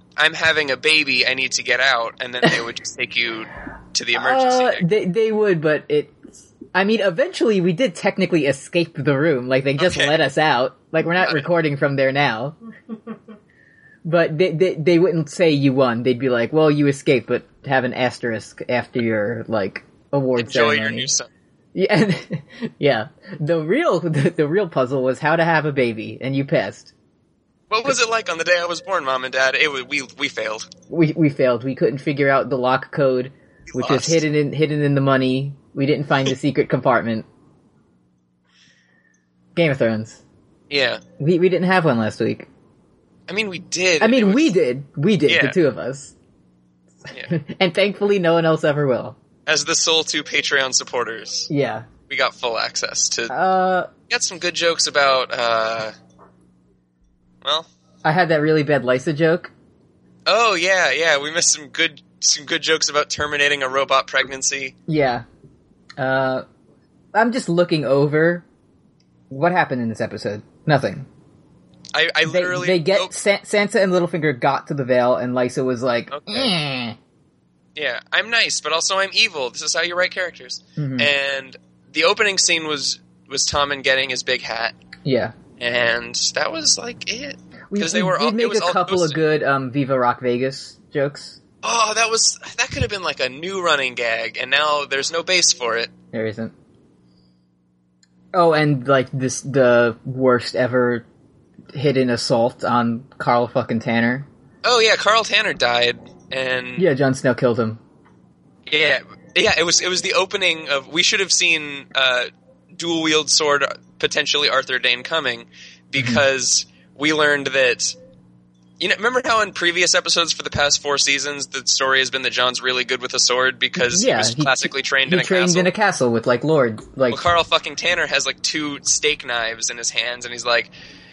"I'm having a baby. I need to get out," and then they would just take you to the emergency? uh, exit? they they would, but it. I mean, eventually we did technically escape the room. Like they just Okay. let us out. Like we're not Got it. recording from there now. but they, they they wouldn't say you won. They'd be like, "Well, you escaped, but have an asterisk after your like award Enjoy your ceremony." new son. yeah, yeah. The real the, the real puzzle was how to have a baby, and you passed. What was it like on the day I was born, Mom and Dad? It was, we we failed. we we failed. We couldn't figure out the lock code, which was lost. hidden in hidden in the money. We didn't find the secret compartment. Game of Thrones. Yeah, We we didn't have one last week. I mean we did. I and it mean, was- we did. We did Yeah. the two of us, Yeah. and thankfully, no one else ever will. as the sole two Patreon supporters, Yeah. we got full access to Uh, got some good jokes about uh well, I had that really bad Lysa joke. oh yeah, yeah, we missed some good some good jokes about terminating a robot pregnancy. Yeah. Uh, I'm just looking over what happened in this episode. Nothing. I, They, I literally they get oh, Sa- Sansa and Littlefinger got to the Vale, and Lysa was like, Okay. "Eh." yeah, I'm nice, but also I'm evil. This is how you write characters. Mhm. And the opening scene was was Tommen getting his big hat, "Yeah." and that was like it. We, 'Cause they we were all- did it make was a all couple of ghosted. good um, Viva Rock Vegas jokes. oh, that was that could have been like a new running gag, and now there's no base for it. There isn't. Oh, and like this, the worst ever hidden assault on Carl fucking Tanner. Oh yeah, Carl Tanner died, and Yeah, Jon Snow killed him. Yeah, yeah. It was it was the opening of. We should have seen uh, dual wield sword potentially Arthur Dane coming Mm-hmm. because we learned that. You know, remember how in previous episodes for the past four seasons, the story has been that John's really good with a sword because he Yeah, was he- classically trained He in a trained castle. in a castle with like Lord, like well, Carl fucking Tanner has like two steak knives in his hands, and he's like,